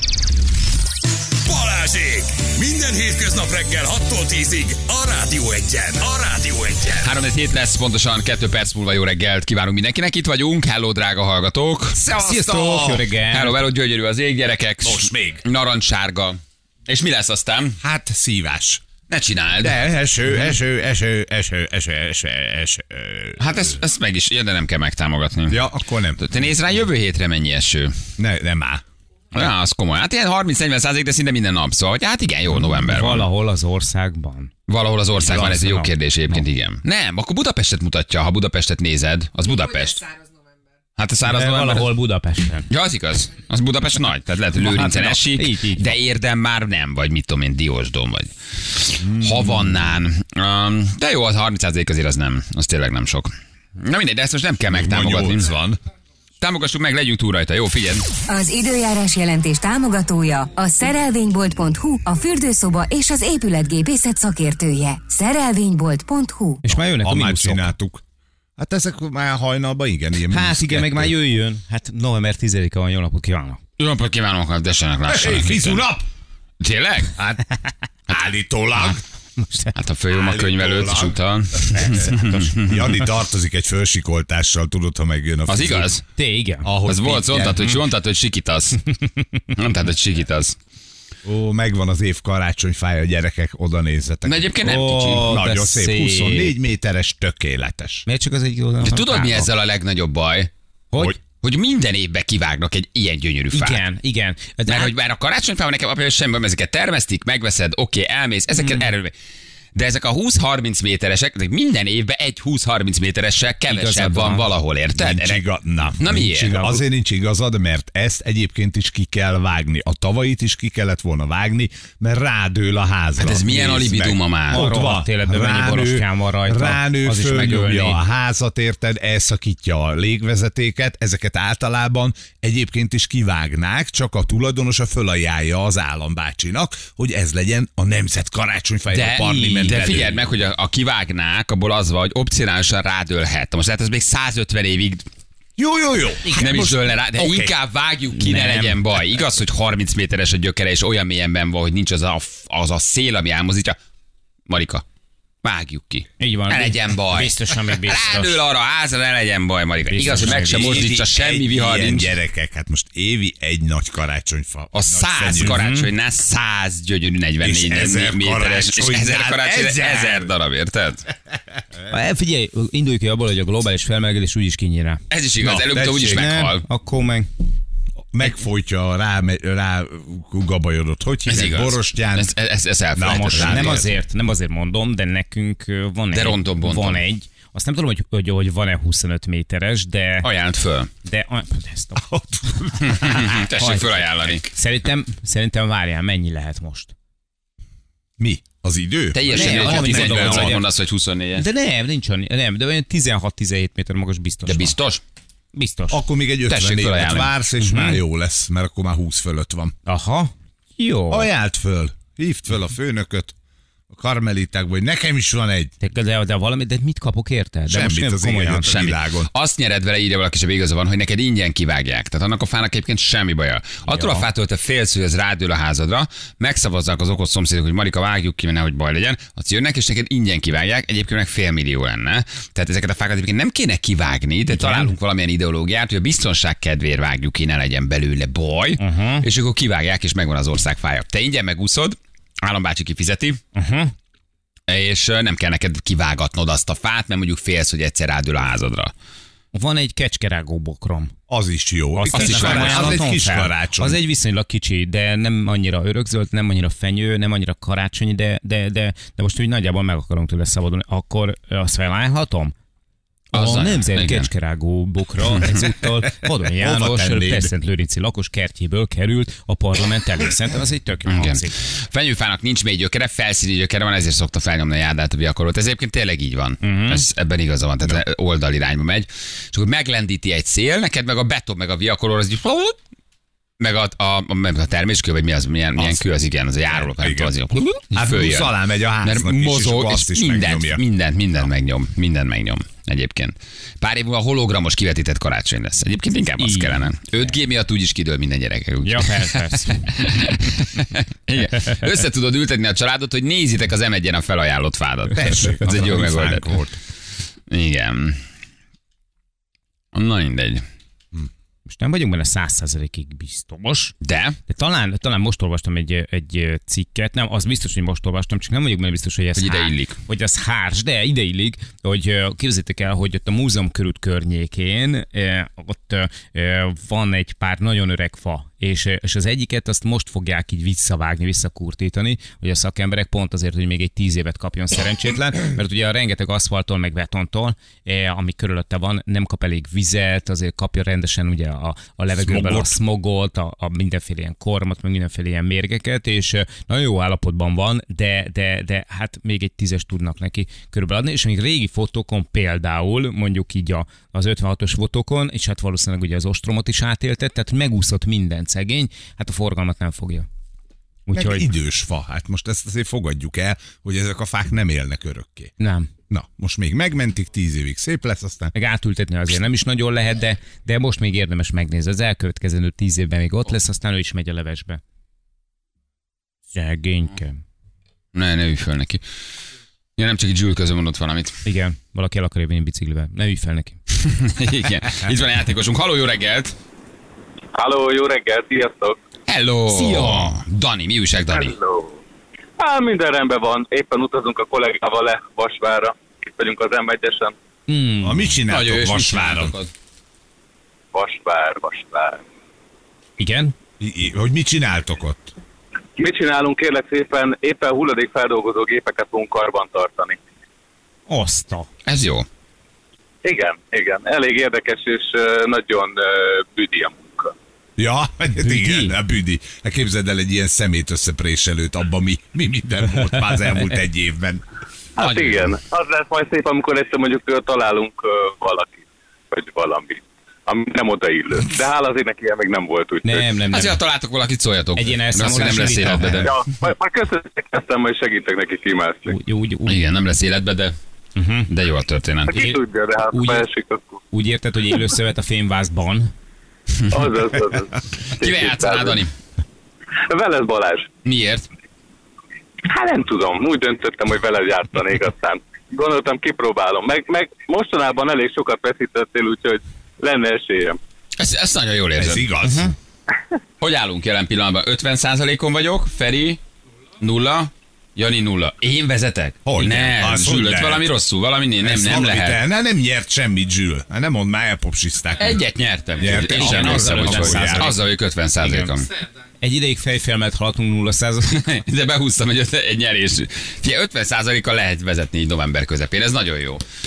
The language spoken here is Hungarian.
Balázsék! Hétköznap reggel 6-tól 10-ig a Rádió Egyen. A Rádió Egyen. 3 4 7 lesz, pontosan 2 perc múlva jó reggelt kívánunk mindenkinek. Itt vagyunk, hello drága hallgatók. Sziasztok, jó reggel. Hello, hello, gyönyörű az ég, gyerekek. Most még. Narancssárga. És mi lesz aztán? Hát szívás. Mhm. Ne csináld. De eső, eső, eső, eső, eső, eső, eső. Hát ezt, ezt meg is, ja, de nem kell megtámogatni. Ja, akkor nem. Te nézd rá, jövő hétre mennyi eső. Ne, nem áll. Ja, az komoly. Hát ilyen 30-40 százalék, de szinte minden nap. Szóval, hogy hát igen, jó november van. Valahol az országban. Valahol az országban, Igaz, ez egy jó na. kérdés egyébként, igen. Nem, akkor Budapestet mutatja, ha Budapestet nézed, az Budapest. Száraz november. Hát a száraz De november- valahol Budapesten. Ja, az igaz. Az Budapest nagy, tehát lehet, hogy hát Lőrincen na, esik, így, így. de érdem már nem, vagy mit tudom én, Diósdon, vagy Havannán. Um, De jó, az 30 azért az nem, az tényleg nem sok. Na mindegy, de ezt most nem kell megtámogatni. nyolc van. Támogassuk meg, legyünk túl rajta, jó, figyelj. Az időjárás jelentés támogatója a szerelvénybolt.hu, a fürdőszoba és az épületgépészet szakértője. Szerelvénybolt.hu És már jönnek Ha a már mínuszok. csináltuk. Hát ezek már hajnalban, igen. Ilyen Hát mínusz igen, meg kettő. már jöjjön. Hát november 10-e van, jó napot kívánok. Jó napot kívánok, hát desenek Hey, lássanak. fizu itt. nap! Tényleg? Hát állítólag. Hát a följöm a Állítólag. könyvelőt és utal. hát Jani tartozik egy fölsikoltással, tudod, ha megjön a Az fizu. igaz? Té, igen. Ahogy Az volt, pittyen. mondtad, hogy, mondtad, hogy sikítasz. Mondtad, hogy sikítasz. Ó, megvan az év karácsonyfája, gyerekek, oda nézzetek. Na egyébként nem Ó, kicsi. de Nagyon szép, szép. 24 méteres, tökéletes. Miért csak az egyik oldalon? De Hát, van tudod, mi fába? ezzel a legnagyobb baj? Hogy? Hogy minden évben kivágnak egy ilyen gyönyörű fát. Igen, igen. De Mert hát, hogy már a karácsonyfában nekem apja semmi, bajom, ezeket termesztik, megveszed, oké, elmész, ezeket mm. Hmm. erről. De ezek a 20-30 méteresek, ezek minden évben egy 20-30 méteressel kevesebb Igazad van van. valahol, érted? Nincs Erre- iga... Na, Na nincs miért? Iga... Azért nincs igazad, mert ezt egyébként is ki kell vágni. A tavait is ki kellett volna vágni, mert rádől a házra. Hát ez milyen Nézd alibi meg. duma már? A Ott van. rohadt életben mennyi borostyán van rajta. Ránő, Az is megölni. fölnyomja a házat, érted? Elszakítja a légvezetéket. Ezeket általában egyébként is kivágnák, csak a tulajdonosa fölajánlja az állambácsinak, hogy ez legyen a nemzet karácsonyfája a de, parlament de előtt. figyeld meg, hogy a, a kivágnák, abból az vagy, opcionálisan rádölhet. Most lehet, ez még 150 évig Jó, jó, Hát jó. Igen, nem is dőlne rá, de oké. okay. inkább vágjuk ki, ne Nem. legyen baj. Igaz, hogy 30 méteres a gyökere, és olyan mélyenben van, hogy nincs az a, az a szél, ami elmozdítja. Marika, vágjuk ki. Így van. Ne legyen baj. Biztos, ami biztos. Rádől arra a házra, ne legyen baj, Marika. Biztos, Igaz, hogy meg ami sem biztos. mozdítsa, semmi egy vihar ilyen nincs. gyerekek, hát most évi egy nagy Mhm. karácsonyfa. A száz karácsonynál száz gyönyörű 44 És ezer méteres, és karácsonynál ezer karácsony, ezer. ezer darab, érted? Hát, Figyelj, induljunk ki abból, hogy a globális felmelegedés úgyis kinyírá. Ez is igaz, Na, előbb-utóbb úgyis tessék. meghal. Akkor meg. Megfojtja a rá, rá gabajodott, hogy Ez hívják, igaz. borostyán. Ez, ez, ez elfelejtettem. Nem Miért? azért, nem azért mondom, de nekünk ö, van De egy. rontom, bontom. Van egy. Azt nem tudom, hogy, hogy, hogy van-e 25 méteres, de... Ajánlt föl. de a, ezt a, Tessék Hát, Hajt. fölajánlani. szerintem, szerintem várjál, mennyi lehet most? Mi? Az idő? Teljesen Ne, mindegy, hogy amit 18 mondom, at hogy- mondasz, hogy 24 De nem, nincs annyi, nem, de olyan 16-17 méter magas biztos De van. biztos? Biztos. Akkor még egy 50 Tessék Mhm. évet felajánlani. vársz, és már jó lesz, mert akkor már 20 fölött van. Aha. Jó. Ajánlt föl, hívd föl a főnököt, a karmeliták, vagy nekem is van egy. De, de, de valami, de mit kapok érte? De Semmit nem az égen, a Semmi. világon. Azt nyered vele, írja valaki, és igaza van, hogy neked ingyen kivágják. Tehát annak a fának egyébként semmi baja. Attól a fától te félsz, hogy ez rádül a házadra, megszavazzák az okos szomszédok, hogy Marika vágjuk ki, mert nehogy baj legyen. Azt jönnek, és neked ingyen kivágják, egyébként meg félmillió lenne. Tehát ezeket a fákat egyébként nem kéne kivágni, de találunk valamilyen ideológiát, hogy a biztonság kedvéért vágjuk ki, ne legyen belőle baj, uh-huh. és akkor kivágják, és megvan az ország fája. Te ingyen megúszod, állambácsi kifizeti, és ö, nem kell neked kivágatnod azt a fát, mert mondjuk félsz, hogy egyszer rádül a házadra. Van egy kecskerágó bokrom. Az is jó. azt is az, vágom. az egy ajánlatom kis fel. karácsony. Az egy viszonylag kicsi, de nem annyira örökzöld, nem annyira fenyő, nem annyira karácsonyi, de, de, de, de most úgy nagyjából meg akarunk tőle szabadulni. Akkor azt felajánlhatom? Azzal- A Nemzeti igen. Kecskerágó bokra ezúttal Vadon János tennéd? Teszent Lőrinci lakos kertjéből került a parlament elé. Szerintem ez egy tök jó Igen. hangzik. Fenyőfának nincs mély gyökere, felszíni gyökere van, ezért szokta felnyomni a jádát a viakarot. Ez egyébként tényleg így van. Uh-huh. Ez, ebben igaza van, tehát oldalirányba megy. És akkor meglendíti egy szél, neked meg a beton, meg a viakoror, az így meg a, a, a, meg a terméskő, vagy mi az, milyen, milyen kő az, igen, az a járulok, nem tudom, az így Hát följön. plusz alá megy a háznak Mert is, és mozog, akkor és, azt is mindent, megnyomja. mindent, mindent megnyom, mindent megnyom. Egyébként. Pár év múlva hologramos kivetített karácsony lesz. Egyébként inkább az Így. kellene. 5G miatt úgyis kidől minden gyerek. Ja, persze, persze. Igen. Össze tudod ültetni a családot, hogy nézitek az m a felajánlott fádat. Tessék, ez az egy jó a mi fánk megoldás. volt. Igen. Na mindegy. Most nem vagyunk benne száz százalékig biztos, De? de talán, talán most olvastam egy, egy cikket, nem, az biztos, hogy most olvastam, csak nem vagyok benne biztos, hogy ez Hogy ide hár- illik. Hogy az hárs, de ide illik, hogy ö, képzeljétek el, hogy ott a múzeum körút környékén ö, ott ö, van egy pár nagyon öreg fa, és, ö, és az egyiket azt most fogják így visszavágni, visszakurtítani, hogy a szakemberek pont azért, hogy még egy tíz évet kapjon szerencsétlen, mert ugye a rengeteg aszfaltól, meg betontól, ö, ami körülötte van, nem kap elég vizet, azért kapja rendesen ugye a, a levegőből a Smogot. smogot, a, a mindenféle ilyen kormat, meg mindenféle ilyen mérgeket, és ö, nagyon jó állapotban van, de, de, de hát még egy tízes tudnak neki körülbelül adni, és még régi fotókon például, mondjuk így a, az 56-os fotókon, és hát valószínűleg ugye az ostromot is átéltett, tehát megúszott minden szegény, hát a forgalmat nem fogja. Meg Úgyhogy idős fa. Hát most ezt azért fogadjuk el, hogy ezek a fák nem élnek örökké. nem. Na, most még megmentik, tíz évig szép lesz, aztán Meg átültetni azért nem is nagyon lehet, de, de most még érdemes megnézni. Az elkövetkezendő tíz évben még ott lesz, aztán ő is megy a levesbe. Szegénykem. Ne, ne ülj föl neki. Ja, nem csak egy Jules közben mondott valamit. Igen, valaki el akarja vinni biciklivel. Ne ülj fel neki. Igen. Itt van a játékosunk. Halló, jó reggelt! Halló, jó reggel, sziasztok! Hello! Szia! Dani, mi újság, Dani? Hello! Á, minden rendben van. Éppen utazunk a kollégával le Vasvára. Itt vagyunk az m 1 Mm. A mit Hmm. jó, csináltok és mit Vasváron? csináltok ott? Vasvár, Vasvár. Igen? I- i- Hogy mit csináltok ott? Mit csinálunk kérlek szépen? Éppen hulladékfeldolgozó gépeket fogunk karban tartani. Azt a. Ez jó. Igen, igen. Elég érdekes és ö, nagyon ö, büdi a munka. Ja, hát Büdi? igen, a büdi. Hát képzeld el egy ilyen szemét összepréselőt, abban mi, mi minden volt már az elmúlt egy évben. Hát Nagyon igen, jó. az lesz majd szép, amikor egyszer mondjuk ö, találunk ö, valakit, vagy valamit, ami nem odaillő. De hála az ének ilyen még nem volt, úgy. Nem, nem, nem. Azért, ha találtok valakit, szóljatok. Egy ilyen Mert azt elszámolási nem lesz vita. életbe, de... Ja, majd, majd köszönjük, aztán majd segítek neki kimászni. Úgy, úgy, úgy, Igen, nem lesz életbe, de... De jó a történet. Ki tudja, de hát Úgy- úgy... beesik, akkor úgy érted, hogy élőszövet a fémvázban. az az az. az. Kivel játszanál, Dani? Veled Balázs. Miért? Hát nem tudom, úgy döntöttem, hogy veled játszanék aztán. Gondoltam, kipróbálom. Meg, meg mostanában elég sokat veszítettél, úgyhogy lenne esélyem. Ezt, ezt nagyon jól Ez érzed. igaz? Hogy állunk jelen pillanatban? 50%-on vagyok, Feri nulla, Jani nulla. Én vezetek? Hogy nem? Nem, Azt hogy zsűlött, lehet. valami rosszul, valami nem, nem, Ezt nem valamit lehet. El, ne, nem nyert semmit, Jules. Hát nem mondd már, elpopsizták. Egyet nyertem. Nyertem. És sem Azzal azzal, vagy hogy vagy. 50%. Azzal vagyok 50 százalékom. Egy ideig fejfélmet haladtunk 0 százalék. De behúztam egy, öt- egy nyerés. Fie, 50 százalékkal lehet vezetni így november közepén. Ez nagyon jó.